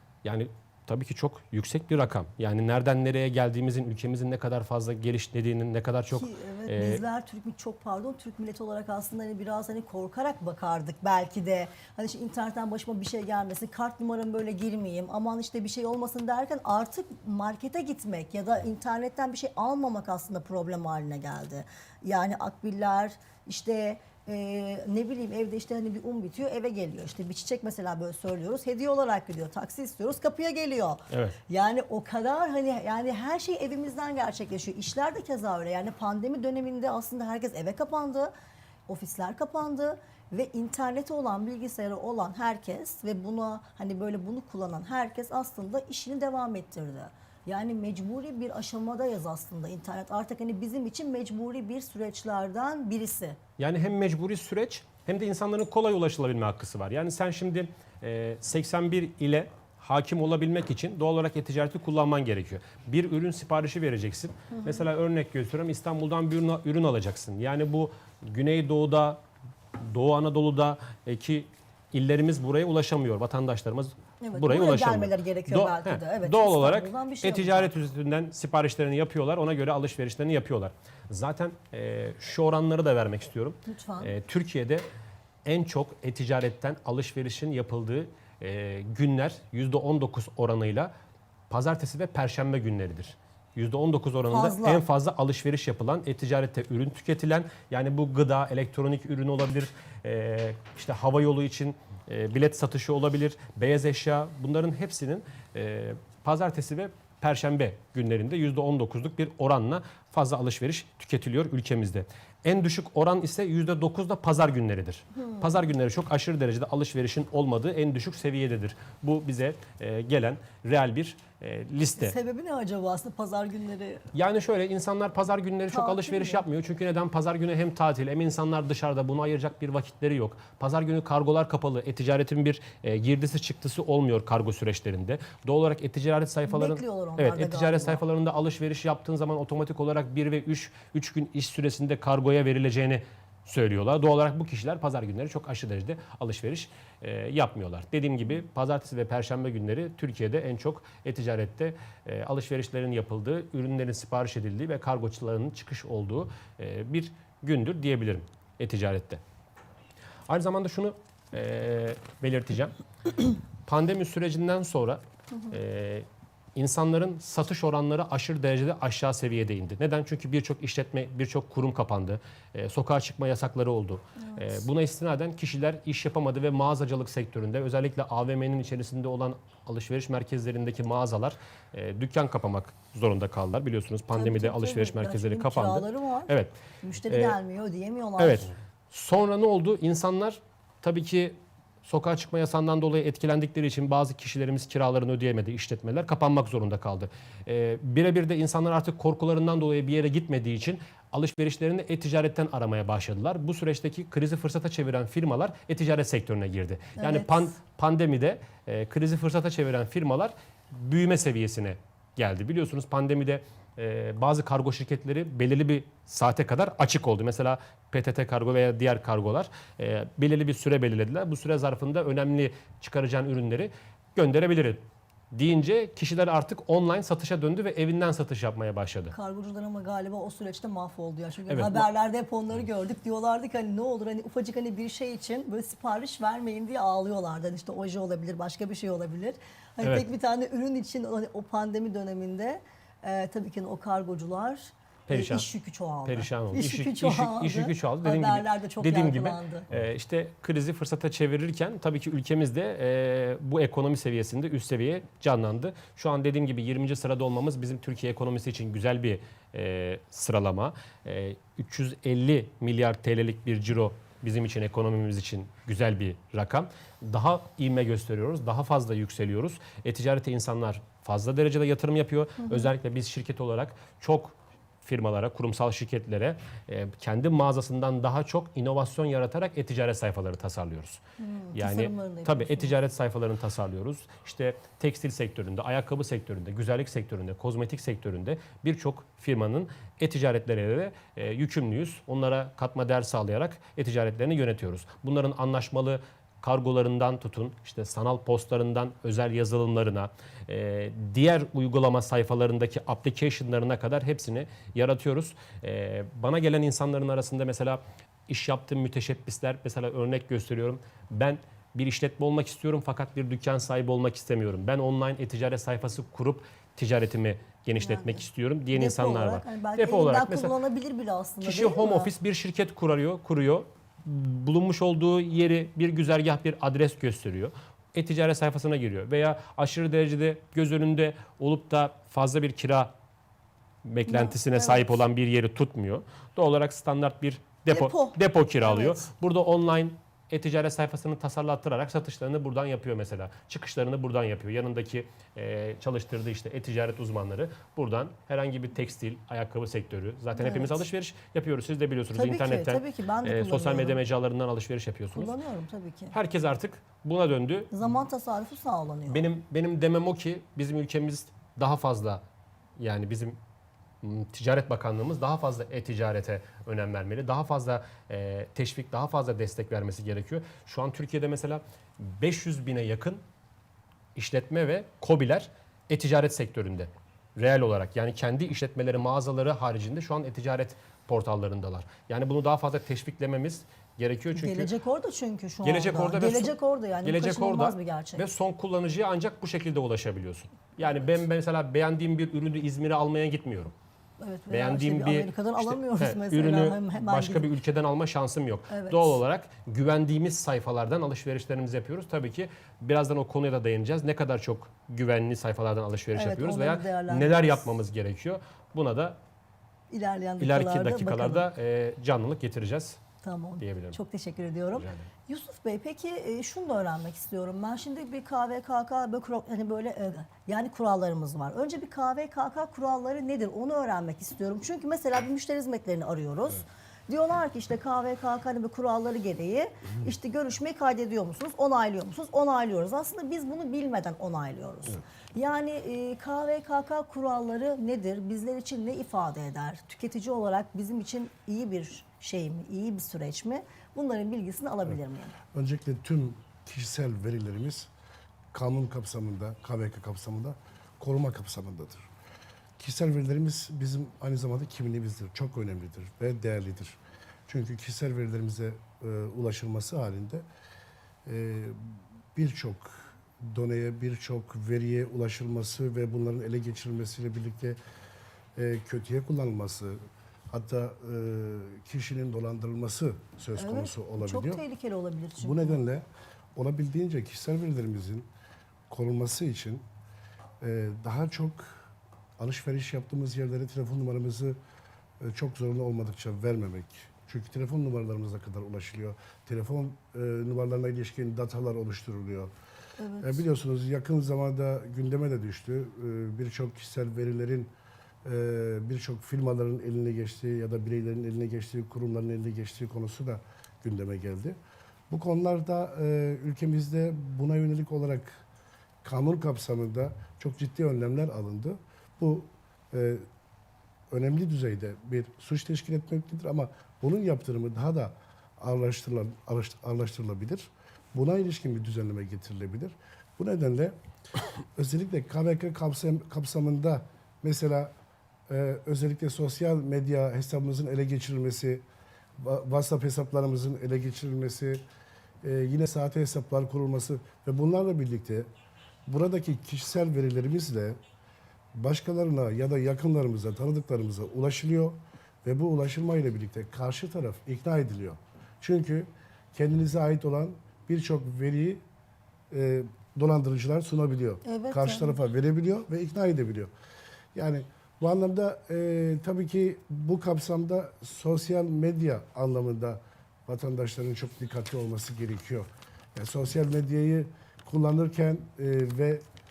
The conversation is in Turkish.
Yani tabii ki çok yüksek bir rakam. Yani nereden nereye geldiğimizin, ülkemizin ne kadar fazla gelişlediğinin, ne kadar çok Ki evet e, bizler Türk çok pardon Türk milleti olarak aslında hani biraz hani korkarak bakardık belki de. Hani işte internetten başıma bir şey gelmesin, kart numaramı böyle girmeyeyim, aman işte bir şey olmasın derken artık markete gitmek ya da internetten bir şey almamak aslında problem haline geldi. Yani akbiller işte e, ne bileyim evde işte hani bir un bitiyor eve geliyor. İşte bir çiçek mesela böyle söylüyoruz hediye olarak gidiyor. Taksi istiyoruz kapıya geliyor. Evet. Yani o kadar hani yani her şey evimizden gerçekleşiyor. İşler de keza öyle. Yani pandemi döneminde aslında herkes eve kapandı. Ofisler kapandı ve interneti olan, bilgisayarı olan herkes ve buna hani böyle bunu kullanan herkes aslında işini devam ettirdi. Yani mecburi bir aşamadayız aslında internet. Artık hani bizim için mecburi bir süreçlerden birisi. Yani hem mecburi süreç hem de insanların kolay ulaşılabilme hakkısı var. Yani sen şimdi e, 81 ile hakim olabilmek için doğal olarak e-ticareti kullanman gerekiyor. Bir ürün siparişi vereceksin. Mesela örnek gösteriyorum İstanbul'dan bir ürün, ürün alacaksın. Yani bu Güneydoğu'da, Doğu Anadolu'da e, ki illerimiz buraya ulaşamıyor. Vatandaşlarımız Evet, buraya ulaşamıyor. gelmeleri gerekiyor belki de. Evet, doğal olarak İstanbul'dan bir şey e-ticaret üzerinden siparişlerini yapıyorlar. Ona göre alışverişlerini yapıyorlar. Zaten e, şu oranları da vermek istiyorum. Lütfen. E, Türkiye'de en çok e-ticaretten alışverişin yapıldığı e, günler %19 oranıyla pazartesi ve perşembe günleridir. %19 oranında Fazla. en fazla alışveriş yapılan, e-ticarette ürün tüketilen yani bu gıda, elektronik ürün olabilir, e, işte hava yolu için e, bilet satışı olabilir, beyaz eşya bunların hepsinin e, pazartesi ve perşembe günlerinde %19'luk bir oranla fazla alışveriş tüketiliyor ülkemizde. En düşük oran ise %9 da pazar günleridir. Pazar günleri çok aşırı derecede alışverişin olmadığı en düşük seviyededir. Bu bize e, gelen real bir e, liste. Sebebi ne acaba aslında pazar günleri? Yani şöyle insanlar pazar günleri çok Tatil alışveriş mi? yapmıyor. Çünkü neden? Pazar günü hem tatil hem insanlar dışarıda bunu ayıracak bir vakitleri yok. Pazar günü kargolar kapalı. E-ticaretin bir e, girdisi çıktısı olmuyor kargo süreçlerinde. Doğal olarak e-ticaret sayfaların Evet, e-ticaret sayfalarında alışveriş yaptığın zaman otomatik olarak 1 ve 3 3 gün iş süresinde kargoya verileceğini söylüyorlar. Doğal olarak bu kişiler pazar günleri çok aşırı derecede alışveriş e, yapmıyorlar. Dediğim gibi pazartesi ve perşembe günleri Türkiye'de en çok e-ticarette e, alışverişlerin yapıldığı, ürünlerin sipariş edildiği ve kargoçularının çıkış olduğu e, bir gündür diyebilirim e-ticarette. Aynı zamanda şunu e, belirteceğim. Pandemi sürecinden sonra e, insanların satış oranları aşırı derecede aşağı seviyede indi. Neden? Çünkü birçok işletme, birçok kurum kapandı. E, sokağa çıkma yasakları oldu. E, buna istinaden kişiler iş yapamadı ve mağazacılık sektöründe özellikle AVM'nin içerisinde olan alışveriş merkezlerindeki mağazalar e, dükkan kapamak zorunda kaldılar. Biliyorsunuz pandemide Tabii, tabii, alışveriş tabii. merkezleri kapandı. Kiraları var. Evet. Müşteri Ee, gelmiyor, ödeyemiyorlar. Evet. Sonra ne oldu? İnsanlar tabii ki sokağa çıkma yasağından dolayı etkilendikleri için bazı kişilerimiz kiralarını ödeyemedi, işletmeler kapanmak zorunda kaldı. Ee, birebir de insanlar artık korkularından dolayı bir yere gitmediği için alışverişlerini e-ticaretten aramaya başladılar. Bu süreçteki krizi fırsata çeviren firmalar e-ticaret sektörüne girdi. Yani Evet. pan- pandemide e, krizi fırsata çeviren firmalar büyüme seviyesine geldi. Biliyorsunuz pandemide e, bazı kargo şirketleri belirli bir saate kadar açık oldu. Mesela PTT kargo veya diğer kargolar e, belirli bir süre belirlediler. Bu süre zarfında önemli çıkaracağın ürünleri gönderebilir deyince kişiler artık online satışa döndü ve evinden satış yapmaya başladı. Kargocular ama galiba o süreçte mahvoldu ya. Çünkü Evet, haberlerde hep onları gördük. Diyorlardı ki hani ne olur hani ufacık hani bir şey için böyle sipariş vermeyin diye ağlıyorlardı. Hani işte oje olabilir, başka bir şey olabilir. Hani Evet. tek bir tane ürün için hani o pandemi döneminde e, tabii ki o kargocular e, Perişan. iş yükü çoğaldı. Perişan oldu. İş, İş, yükü iş, çoğaldı. iş yükü çoğaldı. Dediğim gibi, çok dediğim gibi e, işte krizi fırsata çevirirken tabii ki ülkemizde e, bu ekonomi seviyesinde üst seviye canlandı. Şu an dediğim gibi 20. sırada olmamız bizim Türkiye ekonomisi için güzel bir e, sıralama. E, 350 milyar TL'lik bir ciro bizim için ekonomimiz için güzel bir rakam. Daha ivme gösteriyoruz, daha fazla yükseliyoruz. E-ticarete insanlar fazla derecede yatırım yapıyor. Özellikle biz şirket olarak çok firmalara, kurumsal şirketlere e, kendi mağazasından daha çok inovasyon yaratarak e-ticaret sayfaları tasarlıyoruz. yani tasarımlarını tabii e-ticaret sayfalarını tasarlıyoruz. İşte tekstil sektöründe, ayakkabı sektöründe, güzellik sektöründe, kozmetik sektöründe birçok firmanın e-ticaretlere de e, yükümlüyüz. Onlara katma değer sağlayarak e-ticaretlerini yönetiyoruz. Bunların anlaşmalı kargolarından tutun, işte sanal postlarından özel yazılımlarına, e, diğer uygulama sayfalarındaki application'larına kadar hepsini yaratıyoruz. E, bana gelen insanların arasında mesela iş yaptığım müteşebbisler, mesela örnek gösteriyorum. Ben bir işletme olmak istiyorum fakat bir dükkan sahibi olmak istemiyorum. Ben online e-ticaret sayfası kurup ticaretimi genişletmek Yani. istiyorum diyen Depo insanlar olarak, var. Hani belki Depo olarak mesela kullanabilir bile aslında Kişi home mi? office bir şirket kuruyor, kuruyor. Bulunmuş olduğu yeri bir güzergah, bir adres gösteriyor. E-ticaret sayfasına giriyor veya aşırı derecede göz önünde olup da fazla bir kira beklentisine Evet. sahip olan bir yeri tutmuyor. Doğal olarak standart bir depo depo, Depo. kiralıyor. Evet. Burada online e-ticaret sayfasını tasarlattırarak satışlarını buradan yapıyor mesela. Çıkışlarını buradan yapıyor. Yanındaki e, çalıştırdığı işte e-ticaret uzmanları buradan herhangi bir tekstil, ayakkabı sektörü. Zaten hepimiz Evet. alışveriş yapıyoruz. Siz de biliyorsunuz Tabii ki, internetten. tabii ki. Ben de e, sosyal medya mecralarından alışveriş yapıyorsunuz. Kullanıyorum tabii ki. Herkes artık buna döndü. Zaman tasarrufu sağlanıyor. Benim benim demem o ki bizim ülkemiz daha fazla yani bizim Ticaret Bakanlığımız daha fazla e-ticarete önem vermeli. Daha fazla e, teşvik, daha fazla destek vermesi gerekiyor. Şu an Türkiye'de mesela 500 bine yakın işletme ve KOBİ'ler e-ticaret sektöründe. Reel olarak yani kendi işletmeleri, mağazaları haricinde şu an e-ticaret portallarındalar. Yani bunu daha fazla teşviklememiz gerekiyor çünkü Gelecek orada çünkü şu gelecek anda. orada Gelecek son- orada yani. gelecek orada bir gerçek. ve son kullanıcıya ancak bu şekilde ulaşabiliyorsun. Yani ben mesela beğendiğim bir ürünü İzmir'e almaya gitmiyorum. Evet, Beğendiğim işte bir Amerika'dan işte, alamıyoruz he, mesela. ürünü Hem- hemen başka gidip- bir ülkeden alma şansım yok. Evet. Doğal olarak güvendiğimiz sayfalardan alışverişlerimizi yapıyoruz. Tabii ki birazdan o konuya da değineceğiz. Ne kadar çok güvenli sayfalardan alışveriş Evet, yapıyoruz veya neler yapmamız gerekiyor. Buna da ilerleyen ileriki dakikalarda dakikalarda bakalım. e, canlılık getireceğiz Tamam. diyebilirim. Çok teşekkür ediyorum. Rica ederim. Yusuf Bey peki e, şunu da öğrenmek istiyorum. Ben şimdi bir KVKK böyle, kura- hani böyle e, yani kurallarımız var. Önce bir KVKK kuralları nedir onu öğrenmek istiyorum. Çünkü mesela bir müşteri hizmetlerini arıyoruz. Diyorlar ki işte KVKK hani bir kuralları gereği işte görüşmeyi kaydediyor musunuz? Onaylıyor musunuz? Onaylıyoruz. Aslında biz bunu bilmeden onaylıyoruz. Yani e, KVKK kuralları nedir? Bizler için ne ifade eder? Tüketici olarak bizim için iyi bir şey mi? iyi bir süreç mi? Bunların bilgisini alabilir miyim? Öncelikle tüm kişisel verilerimiz kanun kapsamında, KVK kapsamında koruma kapsamındadır. Kişisel verilerimiz bizim aynı zamanda kimliğimizdir. Çok önemlidir ve değerlidir. Çünkü kişisel verilerimize e, ulaşılması halinde e, birçok doneye, birçok veriye ulaşılması ve bunların ele geçirilmesiyle birlikte e, kötüye kullanılması, hatta e, kişinin dolandırılması söz konusu olabiliyor. Çok tehlikeli olabilir çünkü. Bu nedenle olabildiğince kişisel verilerimizin korunması için e, daha çok alışveriş yaptığımız yerlere telefon numaramızı e, çok zorunlu olmadıkça vermemek. Çünkü telefon numaralarımıza kadar ulaşılıyor. Telefon e, numaralarına ilişkin datalar oluşturuluyor. E, biliyorsunuz yakın zamanda gündeme de düştü. E, birçok kişisel verilerin birçok firmaların eline geçtiği ya da bireylerin eline geçtiği, kurumların eline geçtiği konusu da gündeme geldi. Bu konularda e, ülkemizde buna yönelik olarak kanun kapsamında çok ciddi önlemler alındı. Bu e, önemli düzeyde bir suç teşkil etmektedir ama bunun yaptırımı daha da ağırlaştırılabilir. Buna ilişkin bir düzenleme getirilebilir. Bu nedenle özellikle KVK kapsam, kapsamında mesela e, özellikle sosyal medya hesabımızın ele geçirilmesi, WhatsApp hesaplarımızın ele geçirilmesi, e, yine sahte hesaplar kurulması ve bunlarla birlikte buradaki kişisel verilerimizle başkalarına ya da yakınlarımıza, tanıdıklarımıza ulaşılıyor ve bu ulaşılma ile birlikte karşı taraf ikna ediliyor. Çünkü kendinize ait olan birçok veriyi e, dolandırıcılar sunabiliyor. Evet, karşı evet. tarafa verebiliyor ve ikna edebiliyor. Yani bu anlamda e, tabii ki bu kapsamda sosyal medya anlamında vatandaşların çok dikkatli olması gerekiyor. Yani sosyal medyayı kullanırken e, ve